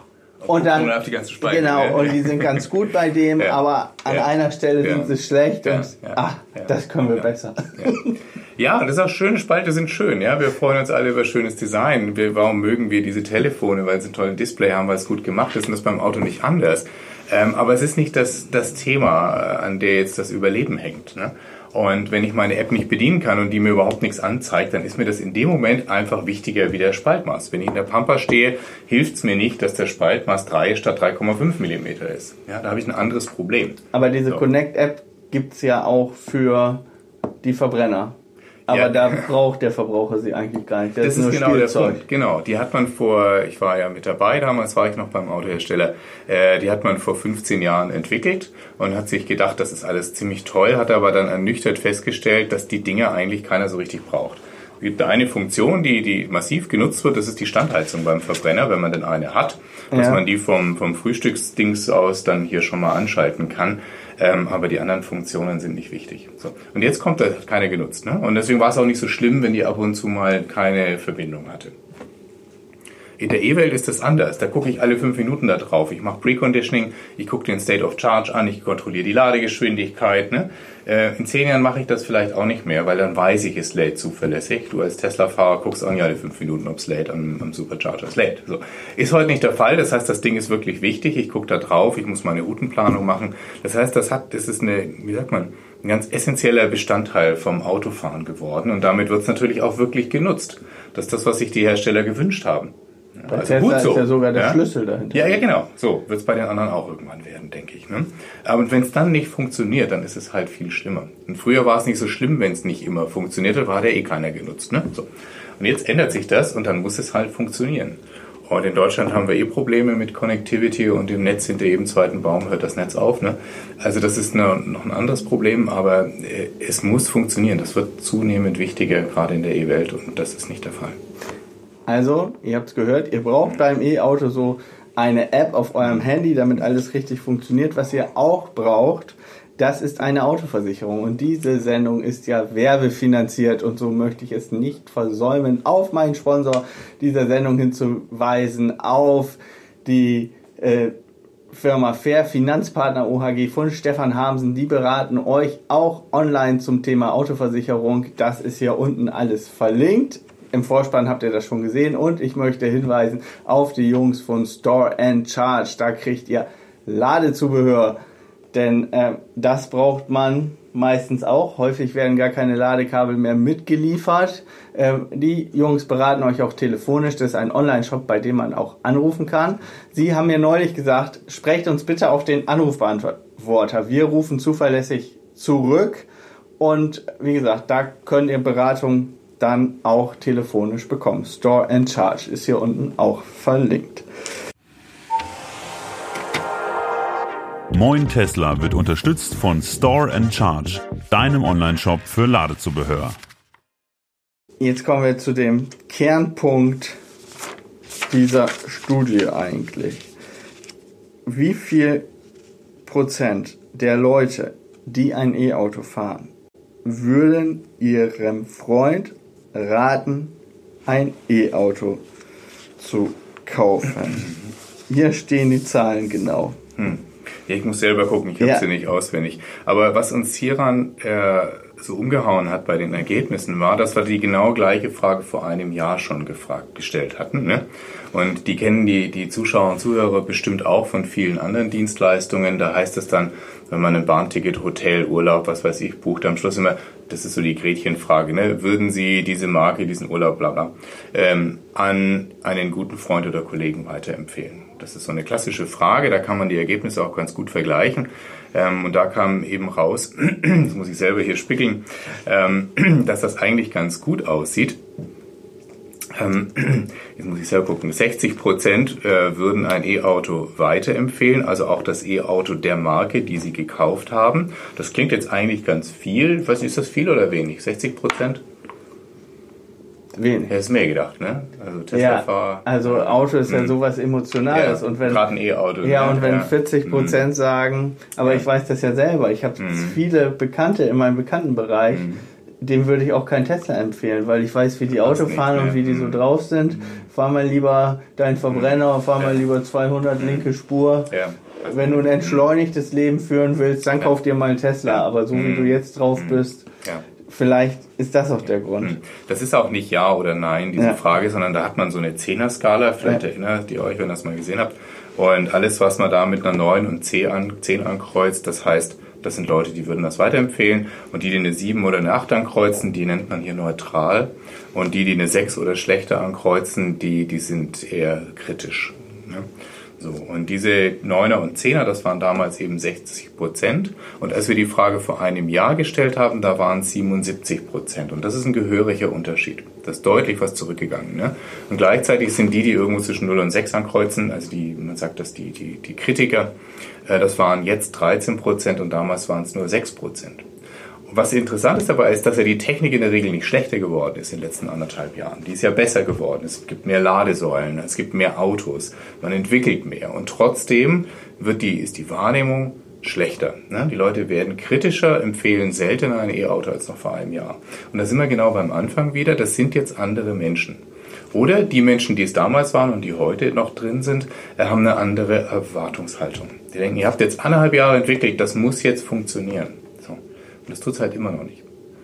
Und dann, auf die ganzen Spalten, genau, ja. und die sind ganz gut bei dem, Ja. aber an Ja. einer Stelle sind sie schlecht Ja. und Ja. ah, das können wir besser. Ja, das ist auch schön, Spalte sind schön, ja. Wir freuen uns alle über schönes Design. Wir, warum mögen wir diese Telefone? Weil sie ein tolles Display haben, weil es gut gemacht ist und das beim Auto nicht anders. Ähm, aber es ist nicht das, das Thema, äh, an der jetzt das Überleben hängt. Ne? Und wenn ich meine App nicht bedienen kann und die mir überhaupt nichts anzeigt, dann ist mir das in dem Moment einfach wichtiger wie der Spaltmaß. Wenn ich in der Pampa stehe, hilft es mir nicht, dass der Spaltmaß 3 statt 3,5 Millimeter ist. Ja, da habe ich ein anderes Problem. Aber diese So. Connect-App gibt's ja auch für die Verbrenner. Aber Ja. da braucht der Verbraucher sie eigentlich gar nicht. Das, Das ist nur ist genau der Spielzeug. Punkt. Genau, die hat man vor, ich war ja mit dabei, damals war ich noch beim Autohersteller, äh, die hat man vor 15 Jahren entwickelt und hat sich gedacht, das ist alles ziemlich toll, hat aber dann ernüchtert festgestellt, dass die Dinge eigentlich keiner so richtig braucht. Es gibt eine Funktion, die, die massiv genutzt wird, das ist die Standheizung beim Verbrenner, wenn man denn eine hat, dass Ja. man die vom, vom Frühstücksdings aus dann hier schon mal anschalten kann. Ähm, aber die anderen Funktionen sind nicht wichtig. So. Und jetzt kommt, das hat keiner genutzt. Ne? Und deswegen war es auch nicht so schlimm, wenn die ab und zu mal keine Verbindung hatte. In der E-Welt ist das anders. Da gucke ich alle fünf Minuten da drauf. Ich mache Preconditioning, ich gucke den State of Charge an, ich kontrolliere die Ladegeschwindigkeit. Ne? Äh, in zehn Jahren mache ich das vielleicht auch nicht mehr, weil dann weiß ich, es lädt zuverlässig. Du als Tesla-Fahrer guckst auch nicht alle fünf Minuten, ob es lädt am, am Supercharger. Es lädt. So. Ist heute nicht der Fall. Das heißt, das Ding ist wirklich wichtig. Ich gucke da drauf, ich muss meine Routenplanung machen. Das heißt, das hat, das ist eine, wie sagt man, ein ganz essentieller Bestandteil vom Autofahren geworden. Und damit wird es natürlich auch wirklich genutzt. Das ist das, was sich die Hersteller gewünscht haben. Ja, Bei Tesla ist ja sogar der ja? Schlüssel dahinter. Ja, ja, genau. So wird es bei den anderen auch irgendwann werden, denke ich. Ne? Aber wenn es dann nicht funktioniert, dann ist es halt viel schlimmer. Und früher war es nicht so schlimm, wenn es nicht immer funktionierte, war der eh keiner genutzt. Ne? So. Und jetzt ändert sich das und dann muss es halt funktionieren. Und in Deutschland haben wir eh Probleme mit Connectivity und im Netz hinter jedem zweiten Baum hört das Netz auf. Ne? Also das ist eine, noch ein anderes Problem, aber äh, es muss funktionieren. Das wird zunehmend wichtiger, gerade in der E-Welt und das ist nicht der Fall. Also, ihr habt es gehört, ihr braucht beim E-Auto so eine App auf eurem Handy, damit alles richtig funktioniert. Was ihr auch braucht, das ist eine Autoversicherung. Und diese Sendung ist ja werbefinanziert und so möchte ich es nicht versäumen, auf meinen Sponsor dieser Sendung hinzuweisen, auf die äh, Firma Fair Finanzpartner OHG von Stefan Hamsen. Die beraten euch auch online zum Thema Autoversicherung. Das ist hier unten alles verlinkt. Im Vorspann habt ihr das schon gesehen und ich möchte hinweisen auf die Jungs von Store and Charge. Da kriegt ihr Ladezubehör, denn äh, das braucht man meistens auch. Häufig werden gar keine Ladekabel mehr mitgeliefert. Äh, die Jungs beraten euch auch telefonisch. Das ist ein Online-Shop, bei dem man auch anrufen kann. Sie haben mir neulich gesagt, sprecht uns bitte auf den Anrufbeantworter. Wir rufen zuverlässig zurück. Und wie gesagt, da könnt ihr Beratung dann auch telefonisch bekommen. Store and Charge ist hier unten auch verlinkt. Moin Tesla wird unterstützt von Store and Charge, deinem Online-Shop für Ladezubehör. Jetzt kommen wir zu dem Kernpunkt dieser Studie eigentlich. Wie viel Prozent der Leute, die ein E-Auto fahren, würden ihrem Freund raten, ein E-Auto zu kaufen. Hier stehen die Zahlen genau. Hm. Ja, ich muss selber gucken, ich habe ja. sie nicht auswendig. Aber was uns hieran äh, so umgehauen hat bei den Ergebnissen war, dass wir die genau gleiche Frage vor einem Jahr schon gefragt, gestellt hatten. Ne? Und die kennen die, die Zuschauer und Zuhörer bestimmt auch von vielen anderen Dienstleistungen. Da heißt es dann, wenn man ein Bahnticket, Hotel, Urlaub, was weiß ich, bucht, am Schluss immer, das ist so die Gretchenfrage, ne? würden Sie diese Marke, diesen Urlaub, bla bla, ähm, an einen guten Freund oder Kollegen weiterempfehlen? Das ist so eine klassische Frage, da kann man die Ergebnisse auch ganz gut vergleichen. Ähm, und da kam eben raus, das muss ich selber hier spickeln, ähm, dass das eigentlich ganz gut aussieht. Ähm, jetzt muss ich selber gucken, 60 Prozent äh, würden ein E-Auto weiterempfehlen, also auch das E-Auto der Marke, die sie gekauft haben. Das klingt jetzt eigentlich ganz viel. Nicht, ist das viel oder wenig? 60 Prozent? Wenig. Ist mehr gedacht, ne? Also Tesla ja, also Auto ist ja hm. sowas Emotionales ja, und wenn gerade ein E-Auto. Ja, ne? und wenn ja. 40 Prozent hm. sagen, aber ich weiß das ja selber. Ich habe hm. viele Bekannte in meinem Bekanntenbereich. Hm dem würde ich auch kein Tesla empfehlen, weil ich weiß, wie die Auto fahren und wie die so drauf sind. Mhm. Fahr mal lieber deinen Verbrenner, fahr mal lieber 200 linke Spur. Ja. Wenn du ein entschleunigtes Leben führen willst, dann kauf dir mal einen Tesla. Aber so wie du jetzt drauf bist, vielleicht ist das auch der Grund. Das ist auch nicht Ja oder Nein, diese ja. Frage, sondern da hat man so eine Zehner-Skala. Vielleicht ja. erinnert ihr euch, wenn ihr das mal gesehen habt. Und alles, was man da mit einer 9 und 10 ankreuzt, das heißt, das sind Leute, die würden das weiterempfehlen. Und die, die eine 7 oder eine 8 ankreuzen, die nennt man hier neutral. Und die, die eine 6 oder schlechter ankreuzen, die, die sind eher kritisch. Ne? So, und diese 9er und 10er, das waren damals eben 60 Prozent. Und als wir die Frage vor einem Jahr gestellt haben, da waren es 77 Prozent. Und das ist ein gehöriger Unterschied. Das ist deutlich was zurückgegangen. Ne? Und gleichzeitig sind die, die irgendwo zwischen 0 und 6 ankreuzen, also die, man sagt das die, die, die Kritiker, das waren jetzt 13 Prozent und damals waren es nur 6 Prozent. Was interessant ist dabei, ist, dass ja die Technik in der Regel nicht schlechter geworden ist in den letzten anderthalb Jahren. Die ist ja besser geworden. Es gibt mehr Ladesäulen, es gibt mehr Autos, man entwickelt mehr. Und trotzdem wird die, ist die Wahrnehmung schlechter. Ne? Die Leute werden kritischer, empfehlen seltener ein E-Auto als noch vor einem Jahr. Und da sind wir genau beim Anfang wieder. Das sind jetzt andere Menschen. Oder die Menschen, die es damals waren und die heute noch drin sind, äh, haben eine andere Erwartungshaltung. Die denken, ihr habt jetzt anderthalb Jahre entwickelt, das muss jetzt funktionieren. So. Und das tut es halt immer noch nicht.